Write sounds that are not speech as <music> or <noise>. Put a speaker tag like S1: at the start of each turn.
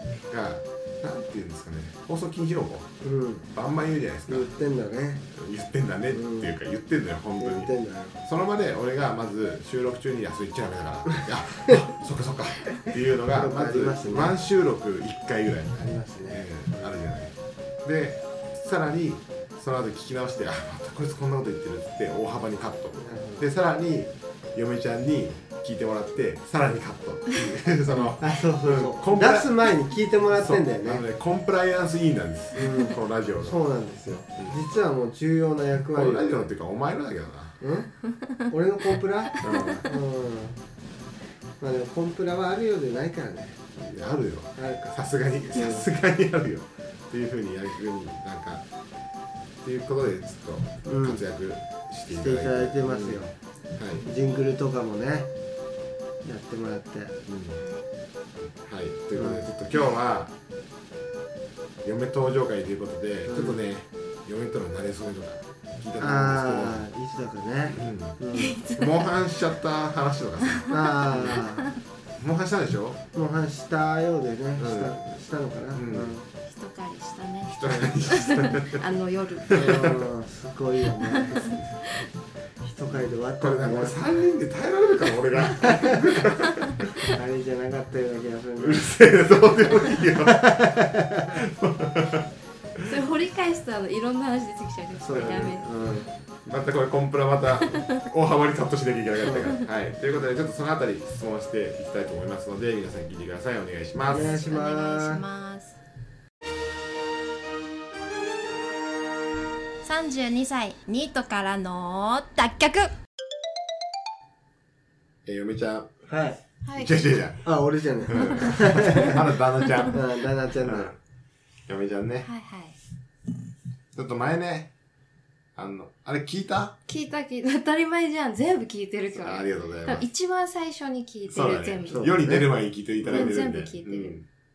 S1: なんていうんですかね放送禁止用語
S2: うん
S1: バンバン言うじゃないですか
S2: 言ってんだね
S1: 言ってんだねっていうか言ってんだよ本当
S2: 言
S1: に
S2: ってんだよ
S1: その場で俺がまず収録中に「いやそれ言っちゃダメだから」いや
S2: <laughs>
S1: 「あそっかそっか」っていうのがま
S2: あります
S1: ず
S2: ね
S1: ワン収録1回ぐらい、
S2: ありますね
S1: えーあるじゃないでさらにその後聞き直して「あまたこいつこんなこと言ってる」っつって大幅にカットでさらに嫁ちゃんに聞いてもらってさらにカットってい
S2: <laughs>
S1: うその
S2: あそうそう
S1: うん
S2: そ
S1: コ
S2: う
S1: ンプラ
S2: 出す前に聞いてもらってんだよ
S1: そうなの
S2: ね
S1: でコンプライアンス委員なんです、
S2: うん
S1: このラジオの
S2: そうなんですよ実はもう重要な役
S1: こ
S2: 割
S1: のラジオのっていうかお前のだけどな
S2: うん俺のコンプラ
S1: う
S2: う
S1: ん
S2: んまあでもコンプラはあるようでないからね
S1: いやあるよ
S2: あるか
S1: さすがにさすがにあるよっていうふうにやるふうになんかっていうことでちょっ
S2: うん
S1: と活躍してい
S2: したていた
S1: だ
S2: だ
S1: い
S2: い
S1: て,
S2: て
S1: うん、
S2: ますよ
S1: はい、
S2: ジングルとかもねやってもらって
S1: うんはい、ということでちょっと今日は嫁登場会ということで、
S2: うん
S1: ちょっとね嫁との馴れ初めとか聞いたと思うん
S2: ああいつだかね、
S1: です
S2: うん、
S1: けど、うん、モンハンしちゃった話とかさ
S2: <laughs> あ
S1: モンハンしたで
S2: <laughs>
S1: しょ
S2: あもう話したようでね、したしたのかな、
S1: う
S2: うんん
S3: 一狩りしたね
S1: 人にした
S3: あの <laughs> 夜
S2: うんすごいよね一回で終わっ
S1: こ
S2: た
S1: れ
S2: ん
S1: な
S2: だ
S1: ん
S2: ね
S1: か3人で耐えられるかな俺が <laughs>
S2: あれじゃなかったような気がす
S1: うる
S2: る
S1: せえどうでもいいよ
S3: それ掘り返すとあのいろんな話出てきちゃう
S2: そうだ
S3: や
S2: ね
S3: め
S1: またこれコンプラまた大幅にカットしなきゃいけなかったから。はい、ということでちょっとそのあたり質問していきたいと思いますので皆さん聞いてくださいお願いしま
S2: うん、お願い
S1: す。
S2: し
S3: お願いし
S2: ま
S3: ます32歳ニートからの脱却
S1: えー、嫁ちゃん、
S2: すはい
S3: はい
S1: 違う違う違う。
S2: あ俺じゃね
S1: うん <laughs> あら旦那ちゃん、
S2: えうん旦那ちゃんだ、
S1: うん嫁ちゃんね。
S3: はいはい
S1: ちょっと前ね、あのあれ聞いた？
S3: 聞いた聞いた当たり前じゃん全部聞いてる今
S1: あ
S3: 日
S1: ありがとうござい
S3: 多
S1: ま
S3: 分
S1: す。
S3: 一番最初に聞いて
S1: そう
S3: る、
S1: だ
S3: 全
S1: ね。
S2: そう
S3: 部
S1: より出る前に聞いていただいてるんで。
S3: 全部聞いてる